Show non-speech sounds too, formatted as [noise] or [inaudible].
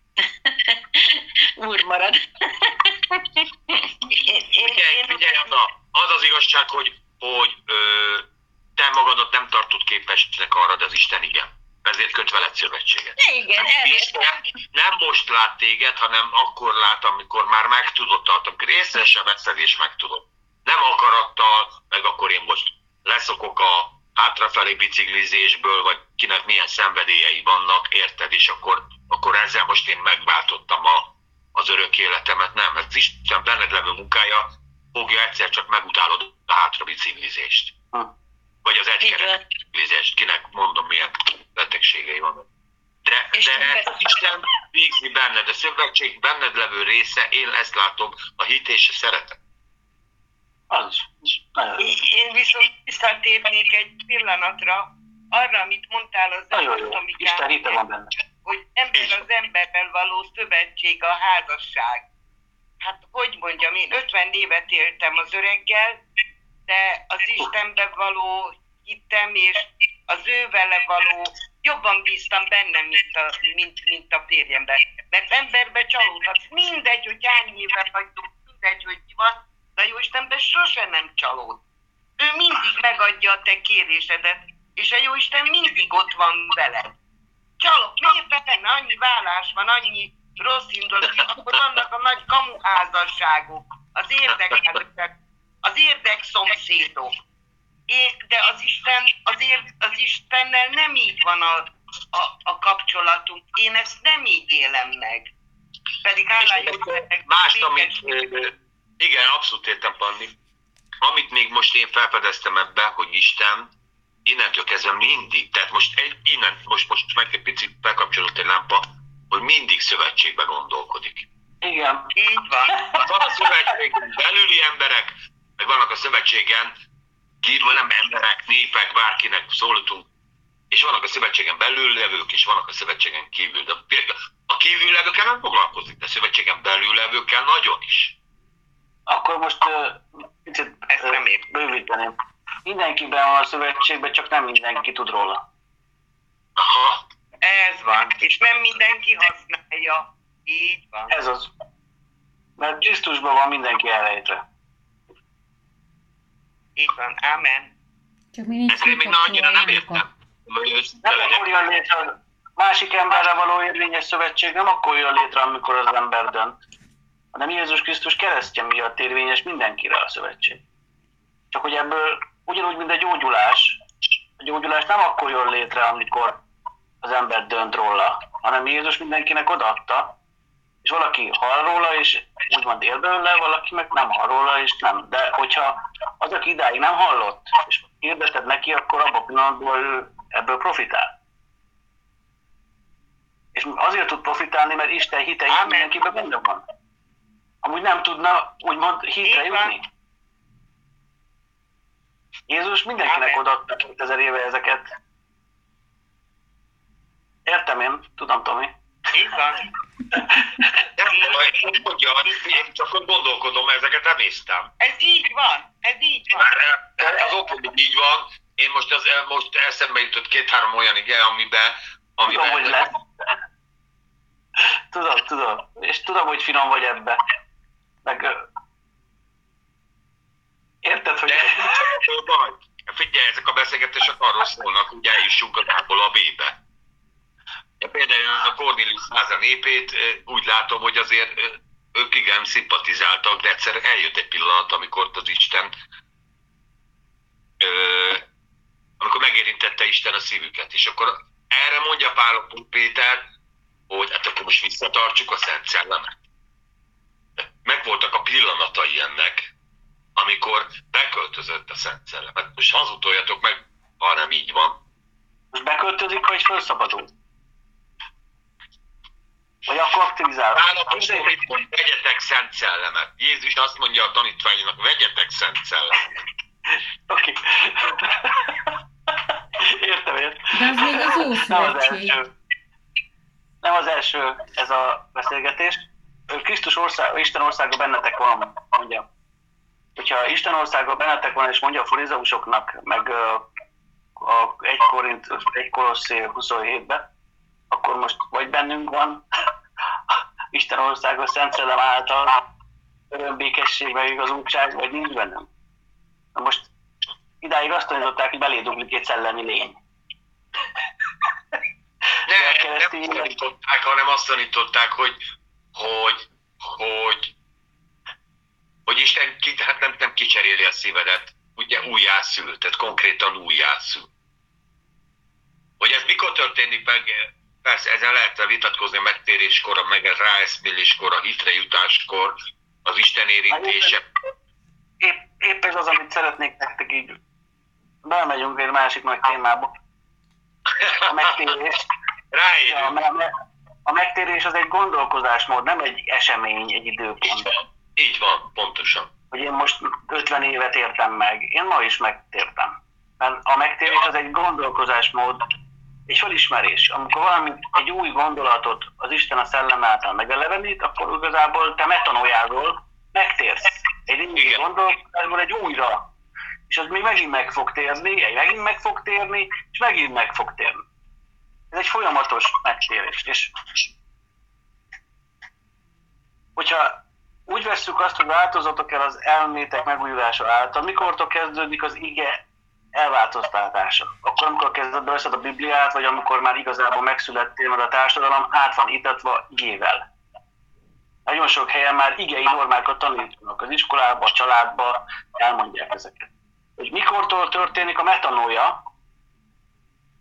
[laughs] úr marad. én, én, Figyelj, én, figyelj, Anna, az az igazság, hogy, hogy ö, te magadat nem tartod képesnek arra, de az Isten igen. Ezért köt veled szövetséget. Igen, elhiszem. Nem, nem most lát téged, hanem akkor lát, amikor már megtudod, amikor észre sem veszed és megtudod. Nem akarattal, meg akkor én most leszokok a hátrafelé biciklizésből, vagy kinek milyen szenvedélyei vannak, érted, és akkor, akkor ezzel most én megváltottam a, az örök életemet. Nem, ez Isten benned levő munkája fogja egyszer csak megutálod a hátra biciklizést. Hm. Vagy az van. biciklizést, kinek mondom milyen betegségei vannak. De, És de Isten végzi benned, a szövetség benned levő része, én ezt látom, a hit és a szeretet. Az is. Én viszont visszatérnék egy pillanatra arra, amit mondtál az előtt, Isten hite van benne. hogy ember az emberrel való szövetség, a házasság. Hát, hogy mondjam, én 50 évet éltem az öreggel, de az Istenbe való hittem, és az ő vele való, jobban bíztam benne, mint a, mint, mint a férjemben. Mert emberbe csalódhatsz. Mindegy, hogy hány éve vagyunk, mindegy, hogy mi van, de a Jóistenben sose nem csalód. Ő mindig megadja a te kérésedet, és a Jóisten mindig ott van veled. Csalok, miért benne annyi vállás van, annyi rossz indulat, akkor vannak a nagy kamuházasságok, az érdekházasság, az érdekszomszédok. É- De az Isten, az, ér, az Istennel nem így van a, a, a kapcsolatunk. Én ezt nem így élem meg. Pedig Istennek, Mást, amit, igen, abszolút értem, Panni. Amit még most én felfedeztem ebbe, hogy Isten innentől kezdve mindig, tehát most egy, innen, most, most meg egy picit bekapcsolódott egy lámpa, hogy mindig szövetségbe gondolkodik. Igen. Így van. Van a szövetségen belüli emberek, meg vannak a szövetségen kívül nem emberek, népek, bárkinek szólítunk, és vannak a szövetségen belül levők, és vannak a szövetségen kívül. De a kívül levőkkel nem foglalkozik, de a szövetségen belül levőkkel nagyon is. Akkor most uh, picit Ezt nem uh, bővíteném. Mindenkiben van a szövetségben, csak nem mindenki tud róla. Aha, Ez van. És nem mindenki használja. Így van. Ez az. Mert Krisztusban van mindenki elrejtve. Így van. Amen. Csak mi nincs én még annyira nem értem. Nem akkor jön létre másik emberre való érvényes szövetség, nem akkor jön létre, amikor az ember dönt, hanem Jézus Krisztus keresztje miatt érvényes mindenkire a szövetség. Csak hogy ebből ugyanúgy, mint a gyógyulás, a gyógyulás nem akkor jön létre, amikor az ember dönt róla, hanem Jézus mindenkinek odaadta, és valaki hall róla, és úgymond él belőle, valaki meg nem hall róla, és nem. De hogyha az, aki idáig nem hallott, és hirdeted neki, akkor abban a pillanatban ő ebből profitál. És azért tud profitálni, mert Isten hite mindenkiben benne van. Amúgy nem tudna úgymond hitre jutni. Jézus mindenkinek odaadta 2000 éve ezeket. Értem én, tudom, Tomi. Így van. Mondja, én csak gondolkodom, ezeket nem észtem. Ez így van. Ez így van. Már eh, az hogy így van. Én most, az, most eszembe jutott két-három olyan ige, amiben, Tudom, amiben hogy lesz. Tudom, tudom. És tudom, hogy finom vagy ebbe. Meg... Érted, hogy... De baj. Figyelj, ezek a beszélgetések arról szólnak, hogy eljussunk az A-ból a B-be. Ja, például a Cornelius háza népét úgy látom, hogy azért ők igen szimpatizáltak, de egyszer eljött egy pillanat, amikor az Isten amikor megérintette Isten a szívüket. És akkor erre mondja Pál Péter, hogy hát akkor most visszatartsuk a Szent Szellemet. Megvoltak a pillanatai ennek, amikor beköltözött a Szent Szellemet. Most hazudoljatok meg, ha nem így van. Beköltözik, vagy felszabadul? Vagy akkor aktivizál? Pál apostol mit mond? Vegyetek Szent Szellemet. Jézus azt mondja a tanítványnak, vegyetek Szent Szellemet. [laughs] Oké. [laughs] Értem, értem. De az még az Nem az első. Nem az első ez a beszélgetés. Krisztus ország, Isten országa bennetek van, mondja. Hogyha Isten országa bennetek van, és mondja a farizeusoknak, meg a 1 Korint, 1 Kolosszé 27-ben, akkor most vagy bennünk van [laughs] Isten országa Szent Szellem által örömbékesség, meg igazultság, vagy nincs bennünk. Na most idáig azt tanították, hogy beléduglik egy szellemi lény. [laughs] De Ne, nem tanították, hanem azt tanították, hogy, hogy, hogy, hogy Isten ki, hát nem, nem kicseréli a szívedet, ugye újjászül, tehát konkrétan újjászül. Hogy ez mikor történik meg, persze ezen lehet vitatkozni a megtéréskor, a meg ráeszméléskor, a hitre jutáskor, az Isten érintése. épp, épp ez az, amit szeretnék nektek így. Belemegyünk egy másik nagy témába. A megtérés. Ráérünk. a- a megtérés az egy gondolkozásmód, nem egy esemény, egy időpont. Így van, pontosan. Hogy én most 50 évet értem meg. Én ma is megtértem. Mert a megtérés az egy gondolkozásmód, egy felismerés. Amikor valami, egy új gondolatot az Isten a szellem által megelevenít, akkor igazából te metanójázol, megtérsz. Egy régi Igen. gondolkodásból egy újra. És az még megint meg fog térni, egy megint meg fog térni, és megint meg fog térni. Ez egy folyamatos megtérés. És hogyha úgy vesszük azt, hogy változatok el az elmétek megújulása által, mikortól kezdődik az ige elváltoztatása? Akkor, amikor kezded veszed a Bibliát, vagy amikor már igazából megszülettél, mert a társadalom át van itatva igével. Nagyon sok helyen már igei normákat tanítanak az iskolába, a családba, elmondják ezeket. Hogy mikortól történik a metanója,